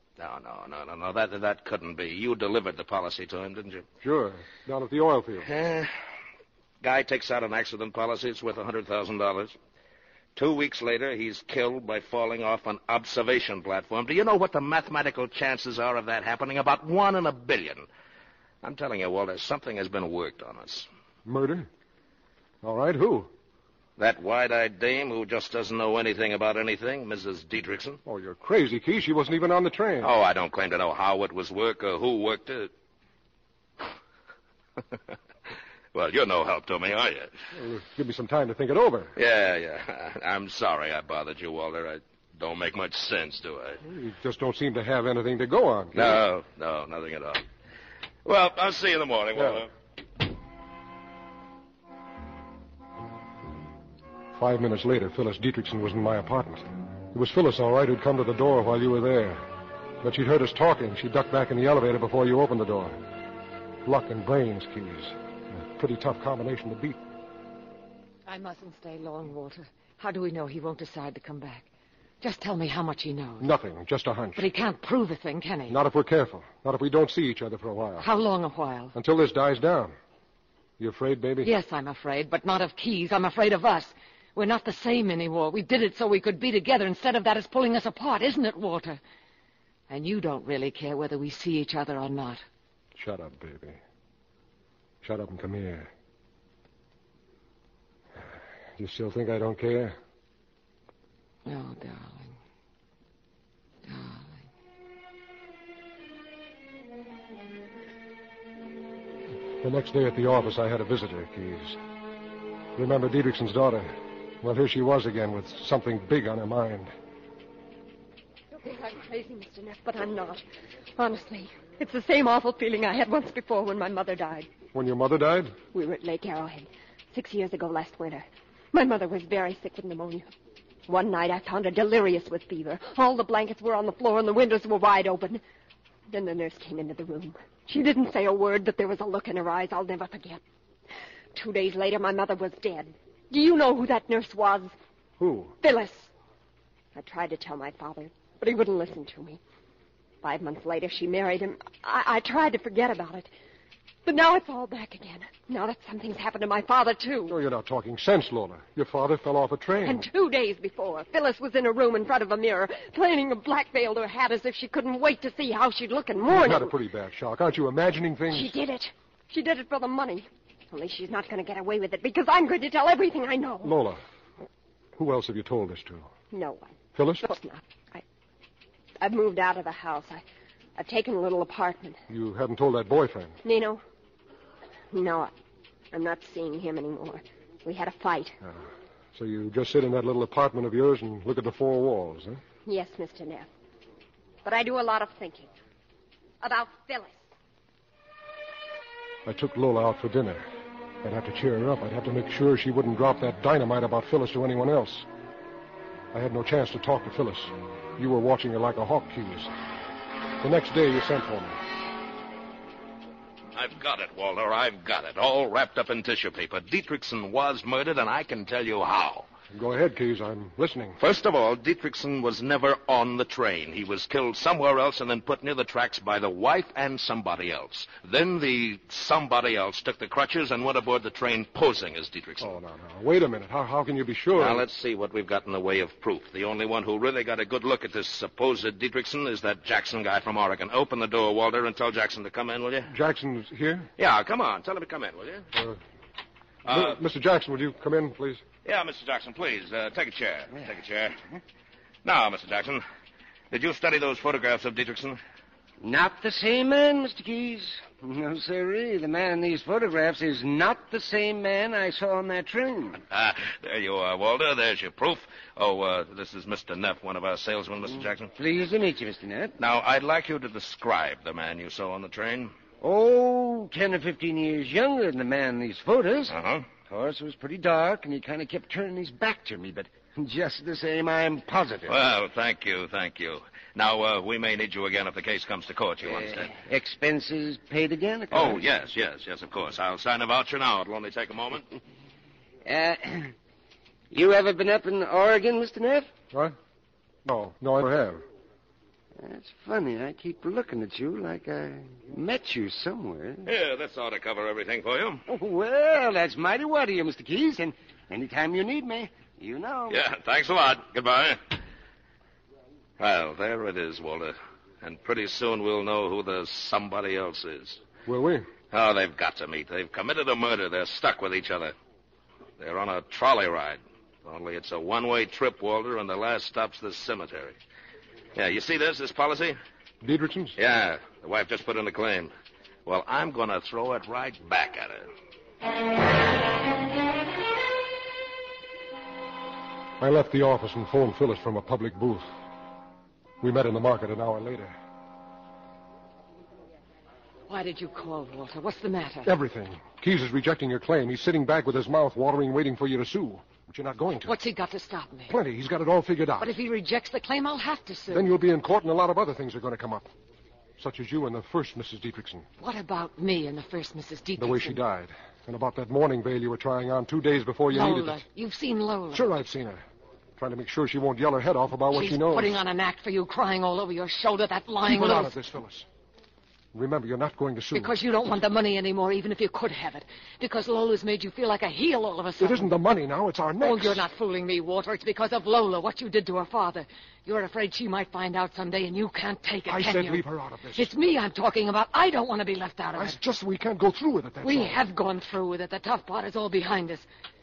No, no, no, no, no. That, that couldn't be. You delivered the policy to him, didn't you? Sure. Down at the oil field. Eh, guy takes out an accident policy. It's worth $100,000. Two weeks later, he's killed by falling off an observation platform. Do you know what the mathematical chances are of that happening? About one in a billion. I'm telling you, Walter, something has been worked on us. Murder? All right, who? That wide-eyed dame who just doesn't know anything about anything, Mrs. Dietrichson. Oh, you're crazy, Key. She wasn't even on the train. Oh, I don't claim to know how it was worked or who worked it. Oh. well, you're no help to me, are you? Well, give me some time to think it over. Yeah, yeah. I'm sorry I bothered you, Walter. I don't make much sense, do I? You just don't seem to have anything to go on. Key. No, no, nothing at all. Well, I'll see you in the morning, Yeah. Walter. Five minutes later, Phyllis Dietrichson was in my apartment. It was Phyllis, all right, who'd come to the door while you were there. But she'd heard us talking. She ducked back in the elevator before you opened the door. Luck and brains, Keys. A pretty tough combination to beat. I mustn't stay long, Walter. How do we know he won't decide to come back? Just tell me how much he knows. Nothing, just a hunch. But he can't prove a thing, can he? Not if we're careful. Not if we don't see each other for a while. How long a while? Until this dies down. You afraid, baby? Yes, I'm afraid, but not of Keys. I'm afraid of us. We're not the same anymore. We did it so we could be together. Instead of that, it's pulling us apart, isn't it, Walter? And you don't really care whether we see each other or not. Shut up, baby. Shut up and come here. You still think I don't care? No, darling. The next day at the office, I had a visitor, Keys. Remember Diedrichson's daughter? Well, here she was again with something big on her mind. You think I'm crazy, Mr. Neff, but I'm not. Honestly, it's the same awful feeling I had once before when my mother died. When your mother died? We were at Lake Arrowhead six years ago last winter. My mother was very sick with pneumonia. One night I found her delirious with fever. All the blankets were on the floor and the windows were wide open. Then the nurse came into the room. She didn't say a word, but there was a look in her eyes I'll never forget. Two days later, my mother was dead. Do you know who that nurse was? Who? Phyllis. I tried to tell my father, but he wouldn't listen to me. Five months later, she married him. I, I tried to forget about it. But now it's all back again. Now that something's happened to my father, too. Oh, you're not talking sense, Lola. Your father fell off a train. And two days before, Phyllis was in her room in front of a mirror, planning to blackmail her hat as if she couldn't wait to see how she'd look in you mourning. got a pretty bad shock. Aren't you imagining things? She did it. She did it for the money. Only she's not going to get away with it because I'm going to tell everything I know. Lola, who else have you told this to? No one. Phyllis? Of course not. I, I've moved out of the house. I, I've taken a little apartment. You haven't told that boyfriend. Nino? No, I, I'm not seeing him anymore. We had a fight. So you just sit in that little apartment of yours and look at the four walls, huh? Yes, Mr. Neff. But I do a lot of thinking. About Phyllis. I took Lola out for dinner. I'd have to cheer her up. I'd have to make sure she wouldn't drop that dynamite about Phyllis to anyone else. I had no chance to talk to Phyllis. You were watching her like a hawk, Keys. The next day, you sent for me. I've got it, Walter. I've got it. All wrapped up in tissue paper. Dietrichson was murdered, and I can tell you how. Go ahead, Keys. I'm listening. First of all, Dietrichson was never on the train. He was killed somewhere else and then put near the tracks by the wife and somebody else. Then the somebody else took the crutches and went aboard the train posing as Dietrichson. Oh, no, no. Wait a minute. How, how can you be sure? Now, let's see what we've got in the way of proof. The only one who really got a good look at this supposed Dietrichson is that Jackson guy from Oregon. Open the door, Walter, and tell Jackson to come in, will you? Jackson's here? Yeah, come on. Tell him to come in, will you? Uh, Uh, Mi- Mr. Jackson, would you come in, please? Yeah, Mr. Jackson, please, uh, take a chair. Take a chair. Now, Mr. Jackson, did you study those photographs of Dietrichson? Not the same man, Mr. Keys. No, sirree. The man in these photographs is not the same man I saw on that train. Ah, there you are, Walter. There's your proof. Oh, uh, this is Mr. Neff, one of our salesmen, Mr. Jackson. Mm. Pleased to meet you, Mr. Neff. Now, I'd like you to describe the man you saw on the train. Oh, ten or fifteen years younger than the man in these photos. Uh-huh. Of course, it was pretty dark, and he kind of kept turning his back to me, but just the same, I'm positive. Well, thank you, thank you. Now, uh, we may need you again if the case comes to court, you Eh, understand? Expenses paid again, of Oh, course. yes, yes, yes, of course. I'll sign a voucher now. It'll only take a moment. Uh, you ever been up in Oregon, Mr. Neff? What? No, no, I never have. That's funny. I keep looking at you like I met you somewhere. Here, this ought to cover everything for you. Oh, well, that's mighty what of you, Mr. Keys. And anytime you need me, you know. Yeah, thanks a lot. Goodbye. Well, there it is, Walter. And pretty soon we'll know who the somebody else is. Will we? Oh, they've got to meet. They've committed a murder. They're stuck with each other. They're on a trolley ride. Only it's a one way trip, Walter, and the last stop's the cemetery. Yeah, you see this, this policy? Diedrichson's? Yeah, the wife just put in a claim. Well, I'm going to throw it right back at her. I left the office and phoned Phyllis from a public booth. We met in the market an hour later. Why did you call, Walter? What's the matter? Everything. Keys is rejecting your claim. He's sitting back with his mouth watering, waiting for you to sue. But you're not going to. What's he got to stop me? Plenty. He's got it all figured out. But if he rejects the claim, I'll have to sue. Then you'll be in court and a lot of other things are going to come up. Such as you and the first Mrs. Dietrichson. What about me and the first Mrs. Dietrich? The way she died. And about that mourning veil you were trying on two days before you needed Lola. it. You've seen Lola. Sure, I've seen her. Trying to make sure she won't yell her head off about what She's she knows. putting on an act for you, crying all over your shoulder, that lying Keep it out loose. of this, Phyllis. Remember, you're not going to sue. Because you don't want the money anymore, even if you could have it. Because Lola's made you feel like a heel all of a sudden. It isn't the money now, it's our necks. Oh, you're not fooling me, Walter. It's because of Lola, what you did to her father. You're afraid she might find out someday, and you can't take it, I can said you? leave her out of this. It's me I'm talking about. I don't want to be left out of I it. just we can't go through with it. That's we all. have gone through with it. The tough part is all behind us.